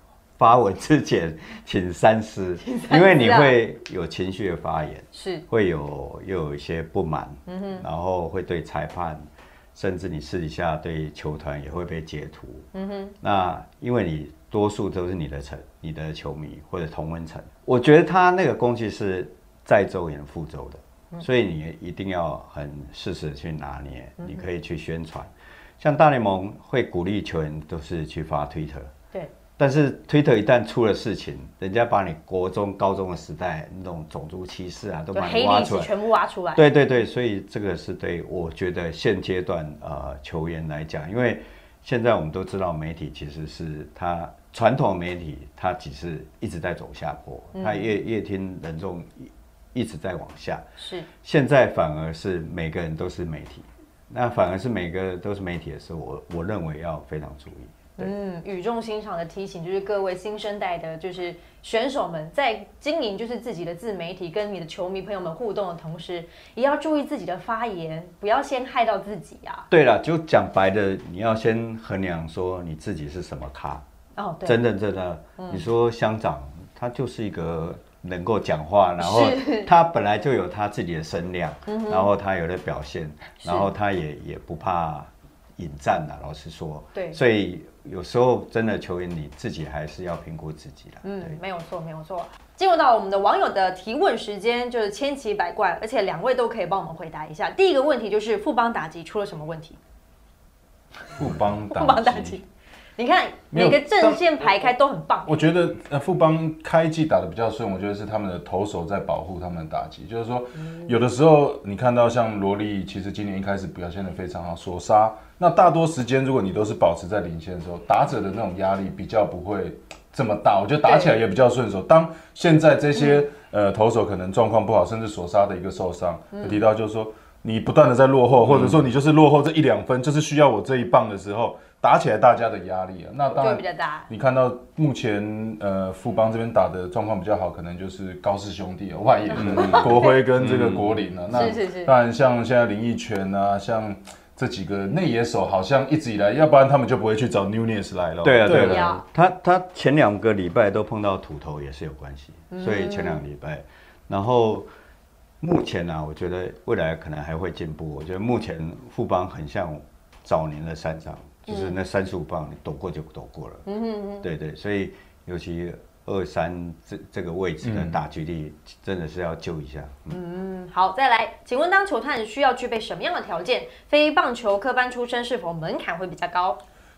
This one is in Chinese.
发文之前请三思，因为你会有情绪的发言，是。会有又有一些不满，嗯然后会对裁判，甚至你私底下对球团也会被截图。嗯那因为你多数都是你的成、你的球迷或者同温层，我觉得他那个攻击是在周也能覆周的，嗯。所以你一定要很适时的去拿捏，嗯你可以去宣传。像大联盟会鼓励球员都是去发 Twitter，对，但是 Twitter 一旦出了事情，人家把你国中、高中的时代那种种族歧视啊，都把你挖出来。全部挖出来。对对对，所以这个是对我觉得现阶段呃球员来讲，因为现在我们都知道媒体其实是它传统媒体它其实一直在走下坡，它乐乐听人众一一直在往下，是现在反而是每个人都是媒体，那反而是每个都是媒体的时候，我我认为要非常注意。嗯，语重心长的提醒，就是各位新生代的，就是选手们在经营就是自己的自媒体，跟你的球迷朋友们互动的同时，也要注意自己的发言，不要先害到自己啊。对了，就讲白的，你要先衡量说你自己是什么咖。哦，对，嗯真的真的，你说乡长他就是一个能够讲话，然后他本来就有他自己的声量，然后他有的表现，然后他也也不怕引战的，老实说，对所以有时候真的球员你自己还是要评估自己的，嗯对，。没有错，没有错。进入到我们的网友的提问时间，就是千奇百怪，而且两位都可以帮我们回答一下。第一个问题就是富邦打击出了什么问题？富邦打击，你看每个阵线排开都很棒，我觉得呃，富邦开季打的比较顺，我觉得是他们的投手在保护他们的打击。就是说，有的时候你看到像罗莉，其实今年一开始表现的非常好，锁杀。那大多时间，如果你都是保持在领先的时候，打者的那种压力比较不会这么大，我觉得打起来也比较顺手。当现在这些、呃投手可能状况不好，甚至锁杀的一个受伤，提到就是说。你不断的在落后，或者说你就是落后这一两分，就是需要我这一棒的时候，打起来大家的压力啊。那当然比较大。你看到目前呃富邦这边打的状况比较好，可能就是高氏兄弟啊，外野的国辉跟这个国林啊。那是是是当然像现在林奕泉啊，像这几个内野手，好像一直以来，要不然他们就不会去找 Nunez 来了。对啊，对对啊啊，他他前两个礼拜都碰到土头也是有关系，嗯所以前两个礼拜，然后目前呢、啊，我觉得未来可能还会进步。我觉得目前富邦很像早年的三场，就是那三十五磅你躲过就躲过了。嗯哼对对，所以尤其二三这这个位置的打击力，真的是要救一下。嗯嗯，好，再来，请问当球探需要具备什么样的条件？非棒球科班出身是否门槛会比较高？